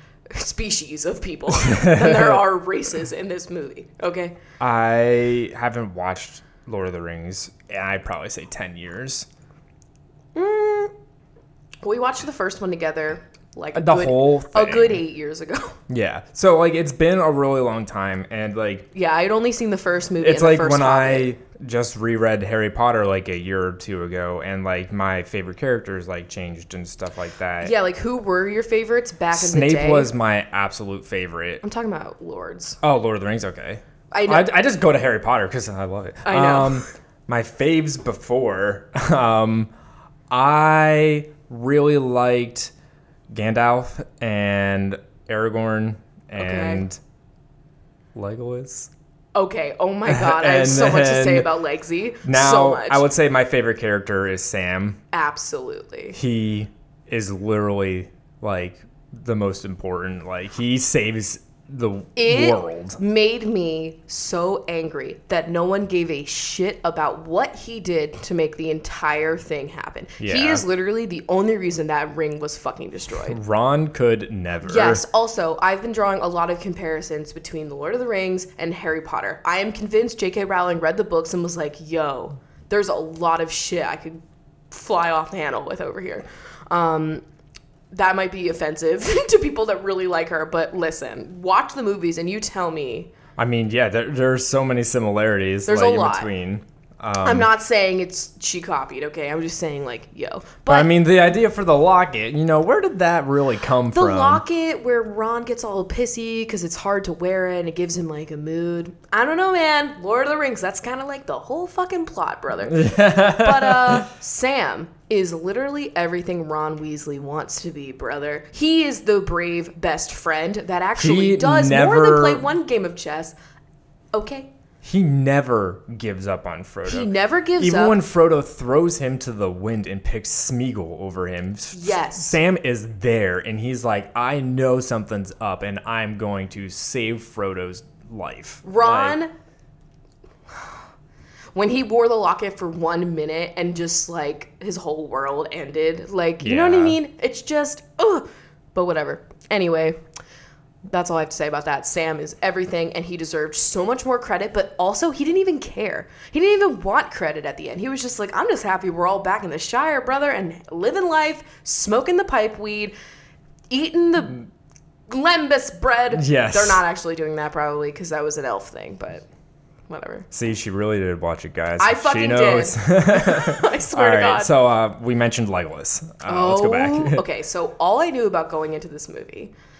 species of people than there are races in this movie. Okay. I haven't watched Lord of the Rings and I probably say ten years. We watched the first one together like a The good, whole a thing. good 8 years ago. Yeah. So like it's been a really long time and like Yeah, I had only seen the first movie it's and like the first when Hobbit. I just reread Harry Potter like a year or two ago and like my favorite characters like changed and stuff like that. Yeah, like who were your favorites back in the day? Mm. Snape was my absolute favorite. I'm talking about lords. Oh, Lord of the Rings, okay. I know. I, I just go to Harry Potter because I love it. I know. Um, my faves before, um, I really liked Gandalf and Aragorn and Legolas. okay, oh my god, I have And so much to say then- about Legsy. Now, so much. I would say my favorite character is Sam. Absolutely. He is literally like the most important. Like he saves the It world. made me so angry that no one gave a shit about what he did to make the entire thing happen. He Yeah. is literally the only reason that ring was fucking destroyed. Ron could never. Yes, also, I've been drawing a lot of comparisons between The Lord of the Rings and Harry Potter. I am convinced J.K. Rowling read the books and was like, yo, there's a lot of shit I could fly off the handle with over here. Um, that might be offensive to people that really like her, but listen, watch the movies and you tell me I mean, yeah, there, there are so many similarities There's like, a lot. in between. Um, I'm not saying it's she copied, okay? I'm just saying like, yo. But, but I mean, the idea for the locket, you know, where did that really come the from? locket where Ron gets all pissy because it's hard to wear it and it gives him like a mood. I don't know, man. Lord of the Rings, that's kind of like the whole fucking plot, brother. but uh Sam is literally everything Ron Weasley wants to be, brother. He is the brave best friend that actually He does more than never- play one game of chess. Okay. he never gives up on Frodo. He never gives Even up. when Frodo throws him to the wind and picks Smeagol over him, S- Yes. Sam is there and he's like, I know something's up and I'm going to save Frodo's life. Ron, Like, when he wore the locket for one minute and just like his whole world ended, like, you know what I Yeah. mean? It's just, ugh. But whatever. Anyway, that's all I have to say about that. Sam is everything and he deserved so much more credit, but also he didn't even care. He didn't even want credit at the end. He was just like, I'm just happy we're all back in the Shire, brother, and living life, smoking the pipe weed, eating the lembas bread. Yes. They're not actually doing that probably because that was an elf thing, but Whatever. See, she really did watch it, guys. I fucking she did. knows. I All swear to right, God. so uh, we mentioned Legolas. Uh, Let's go back. Oh, okay, so all I knew about going into this movie